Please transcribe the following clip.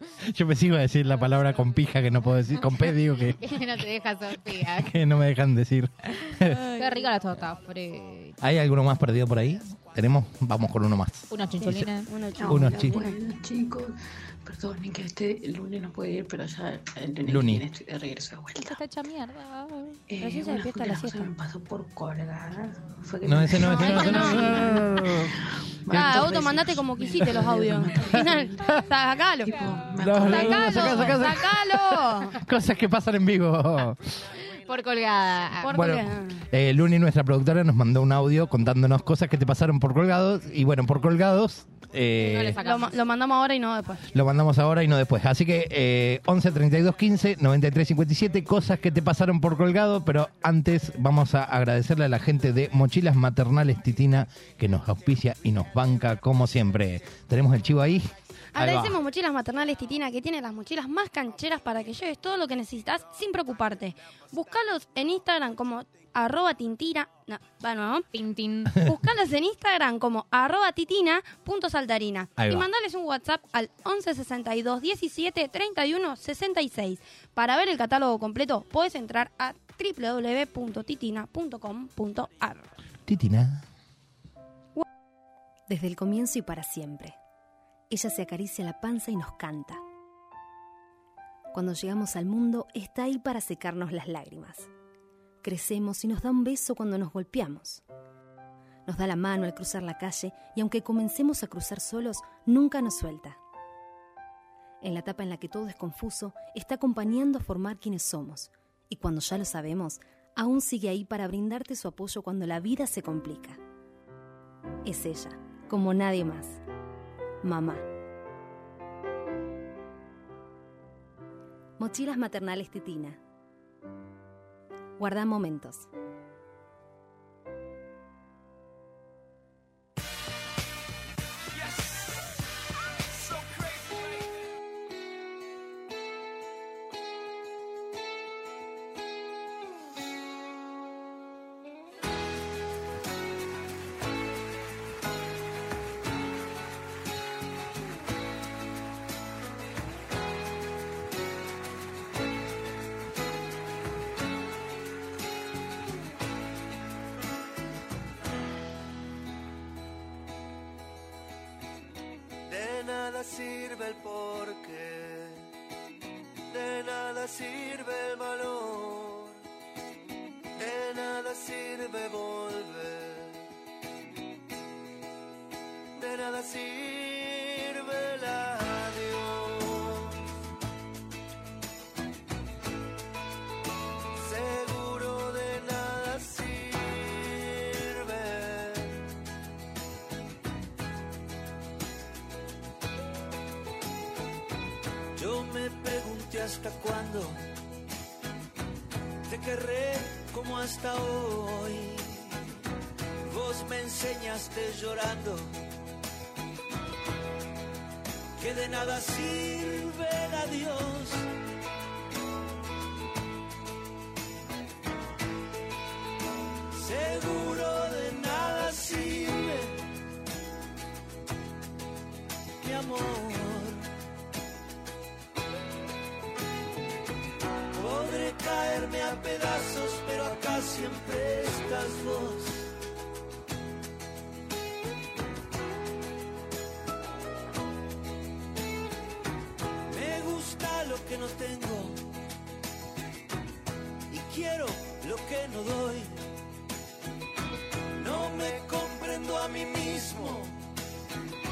Yo me sigo a decir la palabra con pija que no puedo decir. Con P digo que, Que no te deja Sofía. que no me dejan decir. Qué rica la torta fritas. ¿Hay alguno más perdido por ahí? ¿Tenemos? Vamos con uno más. Unos chinchulines. Uno, chao. Unos chicos. Bueno, chicos, perdonen que este lunes no puede ir, pero ya el lunes Luni. que viene estoy de regreso de Esto vuelta. está hecha mierda. Eh, Pero sí se una despierta a la cosa que siesta. me pasó por colgar. Fue que No, me- ese no, ese no, ese no. ese no, ese no. Ah, auto, mandate como quisiste los audios. Al final, sacalo. Tipo, me No, no, acordé- Sacalo, no, sacá, sacá, sacá. sacalo. Cosas que pasan en vivo. Por colgada. Por Bueno, colgado. eh, Luni, nuestra productora, nos mandó un audio contándonos cosas que te pasaron por colgados. Y bueno, por colgados eh, No le Lo, ma- lo mandamos ahora y no después. lo mandamos ahora y no después. Así que eh, 11 32 15 93 57, cosas que te pasaron por colgado. Pero antes vamos a agradecerle a la gente de Mochilas Maternales Titina que nos auspicia y nos banca como siempre. Tenemos el chivo ahí. Ahí va. Agradecemos Mochilas Maternales Titina, que tiene las mochilas más cancheras para que lleves todo lo que necesitas sin preocuparte. Búscalos en Instagram como arroba tintina. No, va, no. Tintín. Buscalos en Instagram como arroba titina.saltarina Ahí y va. mandales un WhatsApp al 11 62 17 31 66. Para ver el catálogo completo puedes entrar a www.titina.com.ar. Titina. desde el comienzo y para siempre. Ella se acaricia la panza y nos canta. Cuando llegamos al mundo, está ahí para secarnos las lágrimas. Crecemos y nos da un beso cuando nos golpeamos. Nos da la mano al cruzar la calle y aunque comencemos a cruzar solos, nunca nos suelta. En la etapa en la que todo es confuso, está acompañando a formar quienes somos. Y cuando ya lo sabemos, aún sigue ahí para brindarte su apoyo cuando la vida se complica es ella, como nadie más. Mamá. Mochilas maternales Titina. Guarda momentos. De nada sirve el porqué, de nada sirve el valor, de nada sirve volver, de nada sirve el adiós. Seguro de nada sirve. Yo me pregunté hasta cuándo te querré como hasta hoy. Vos me enseñaste llorando que de nada sirve el adiós. Seguro de nada sirve mi amor. Podré caerme a pedazos, pero acá siempre estás vos. Me gusta lo que no tengo y quiero lo que no doy. No me comprendo a mí mismo.